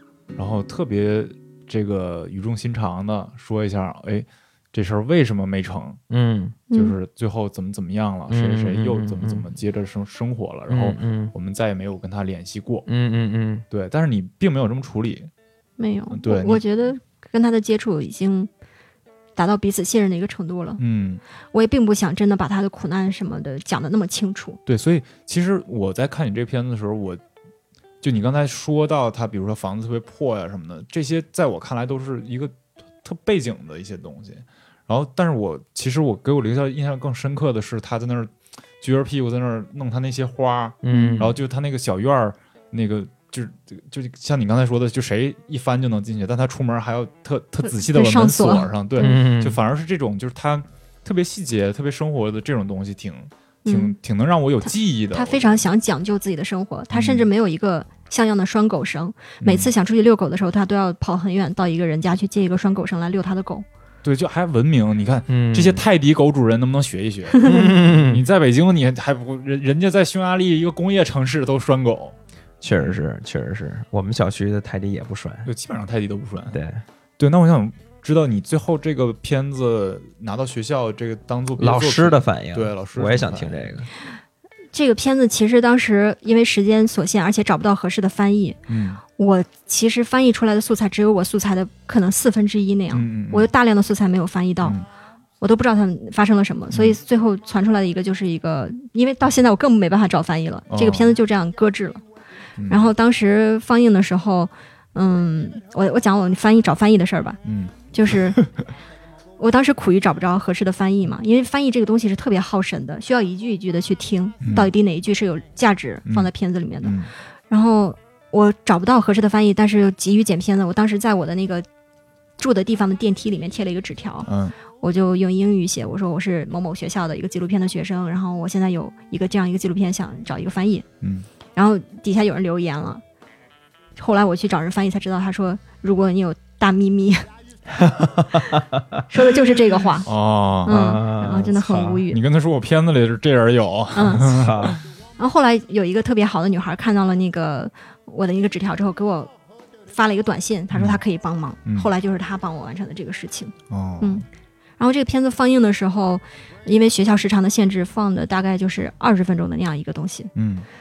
然后特别这个语重心长的说一下，哎，这事儿为什么没成？嗯，就嗯、是最后怎么怎么样了，嗯谁谁又嗯怎么怎么嗯接着生生活了，然后嗯我们再也没有跟他联系过。嗯嗯嗯对，但是你并没有这么处理。没有，嗯对我你我觉得跟他的接触已经达到彼此信任的一个程度了。嗯，我也并不想真的把他的苦难什么的讲的那么清楚。对，所以其实我在看你这片子的时候，我就你刚才说到他，比如说房子特别破呀、什么的，这些在我看来都是一个特背景的一些东西。然后，但是我其实我给我留下印象更深刻的是他在那儿撅着屁股在那儿弄他那些花，嗯，然后就他那个小院儿，那个就是就就像你刚才说的，就谁一翻就能进去，但他出门还要特特仔细的特往上门锁上，对，嗯就反而是这种就是他特别细节、特别生活的这种东西挺，挺嗯，挺能让我有记忆的。他非常想讲究自己的生活，他甚至嗯没有一个像样的拴狗绳。嗯每次想出去遛狗的时候，他都要跑很远到一个人家去借一个拴狗绳来遛他的狗。对，就还文明。你看嗯这些泰迪狗主人能不能学一学？嗯 你在北京，你还不人人家在匈牙利一个工业城市都拴狗， 确实是，确实是我们小区的泰迪也不帅，就基本上泰迪都不拴。对，对，那我想知道你最后这个片子拿到学校这个当做老师的反应，对老师的我也想反听应这个，这个片子其实当时因为时间所限，而且找不到合适的翻译，嗯我其实翻译出来的素材只有我素材的可能四分之一那样。嗯嗯，我有大量的素材没有翻译到，嗯我都不知道他们发生了什么，所以最后传出来的一个就是一个，因为到现在我更没办法找翻译了，哦这个片子就这样搁置了。嗯然后当时放映的时候，嗯，我我讲我翻译找翻译的事儿吧，嗯就是 我当时苦于找不着合适的翻译嘛，因为翻译这个东西是特别耗神的，需要一句一句的去听，嗯到底哪一句是有价值放在片子里面的。嗯然后我找不到合适的翻译，但是又急于剪片子，我当时在我的那个住的地方的电梯里面贴了一个纸条，嗯我就用英语写，我说我是某某学校的一个纪录片的学生，然后我现在有一个这样一个纪录片，想找一个翻译。嗯然后底下有人留言了，后来我去找人翻译才知道，他说如果你有大咪 咪，说的就是这个话，哦，嗯，然后真的很无语你。跟他说我片子里是这人有，嗯，操， 然后后来有一个特别好的女孩看到了那个我的一个纸条之后，给我发了一个短信，她说她可以帮忙。嗯后来就是她帮我完成的这个事情。哦嗯然后这个片子放映的时候，因为学校时长的限制，放的大概就是二十分钟的那样一个东西。嗯，，